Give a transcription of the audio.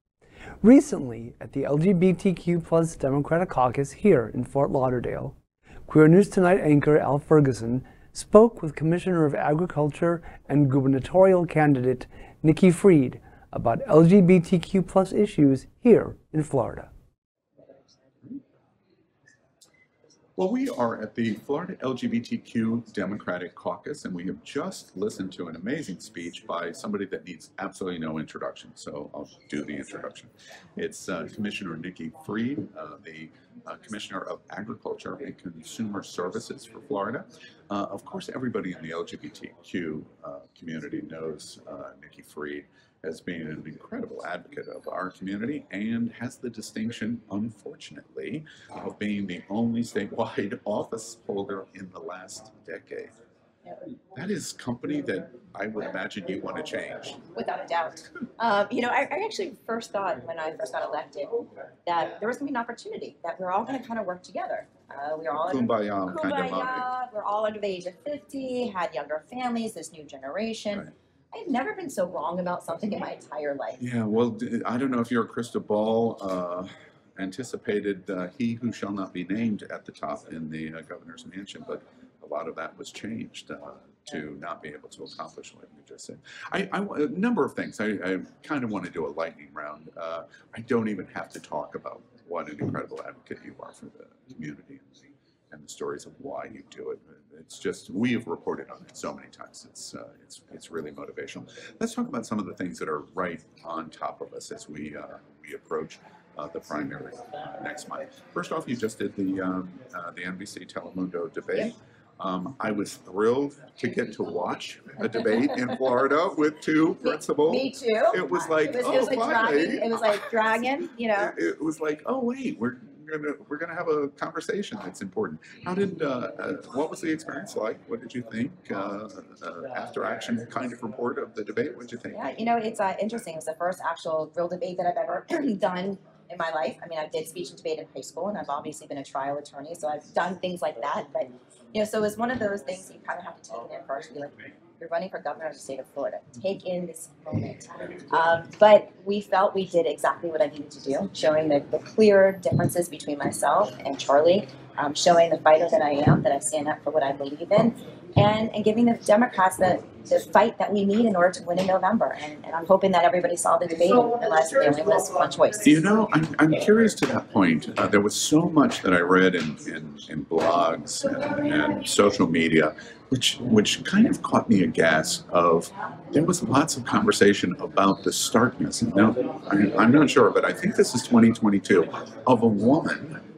Recently, at the LGBTQ plus Democratic caucus here in Fort Lauderdale, Queer News Tonight anchor Al Ferguson spoke with Commissioner of Agriculture and gubernatorial candidate Nikki Fried about LGBTQ plus issues here in Florida. Well, we are at the Florida LGBTQ Democratic Caucus, and we have just listened to an amazing speech by somebody that needs absolutely no introduction. So I'll do the introduction. It's uh, Commissioner Nikki Fried, uh, the uh, Commissioner of Agriculture and Consumer Services for Florida. Uh, of course, everybody in the LGBTQ uh, community knows uh, Nikki Fried as been an incredible advocate of our community and has the distinction, unfortunately, of being the only statewide office holder in the last decade. That is company that I would imagine you want to change. Without a doubt. Um, you know, I, I, actually first thought when I first got elected that there was going to be an opportunity that we're all going to kind of work together. Uh, we are all kumbaya, under, kumbaya kind of we're all under the age of 50, had younger families, this new generation. Right. I've never been so wrong about something in my entire life. Yeah, well, I don't know if your crystal ball uh, anticipated uh, he who shall not be named at the top in the uh, governor's mansion, but a lot of that was changed uh, to not be able to accomplish what you just said. I, I a number of things. I, I kind of want to do a lightning round. Uh, I don't even have to talk about what an incredible advocate you are for the community and the stories of why you do it. It's just we have reported on it so many times. It's uh, it's it's really motivational. Let's talk about some of the things that are right on top of us as we uh, we approach uh, the primary uh, next month. First off, you just did the um, uh, the NBC Telemundo debate. Um, I was thrilled to get to watch a debate in Florida with two principals. Me, too. It was like, it was, oh, it was like dragging. It was like dragging. You know. It, it was like, oh wait, we're gonna we're gonna have a conversation that's important. How did uh, uh, what was the experience like? What did you think uh, uh after action kind of report of the debate? What did you think? Yeah, you know it's uh, interesting. It's the first actual real debate that I've ever done in my life. I mean, I did speech and debate in high school, and I've obviously been a trial attorney, so I've done things like that. But you know, so it was one of those things you kind of have to take it in first. Be like, you're running for governor of the state of Florida. Take in this moment. Um, but we felt we did exactly what I needed to do, showing the, the clear differences between myself and Charlie, um, showing the fighter that I am, that I stand up for what I believe in, and, and giving the Democrats the, the fight that we need in order to win in November. And, and I'm hoping that everybody saw the debate and realized there only was one choice. You know, I'm, I'm curious to that point. Uh, there was so much that I read in, in, in blogs and, and social media which which kind of caught me aghast of there was lots of conversation about the starkness. Now, I, am not sure, but I think this is 2022 of a woman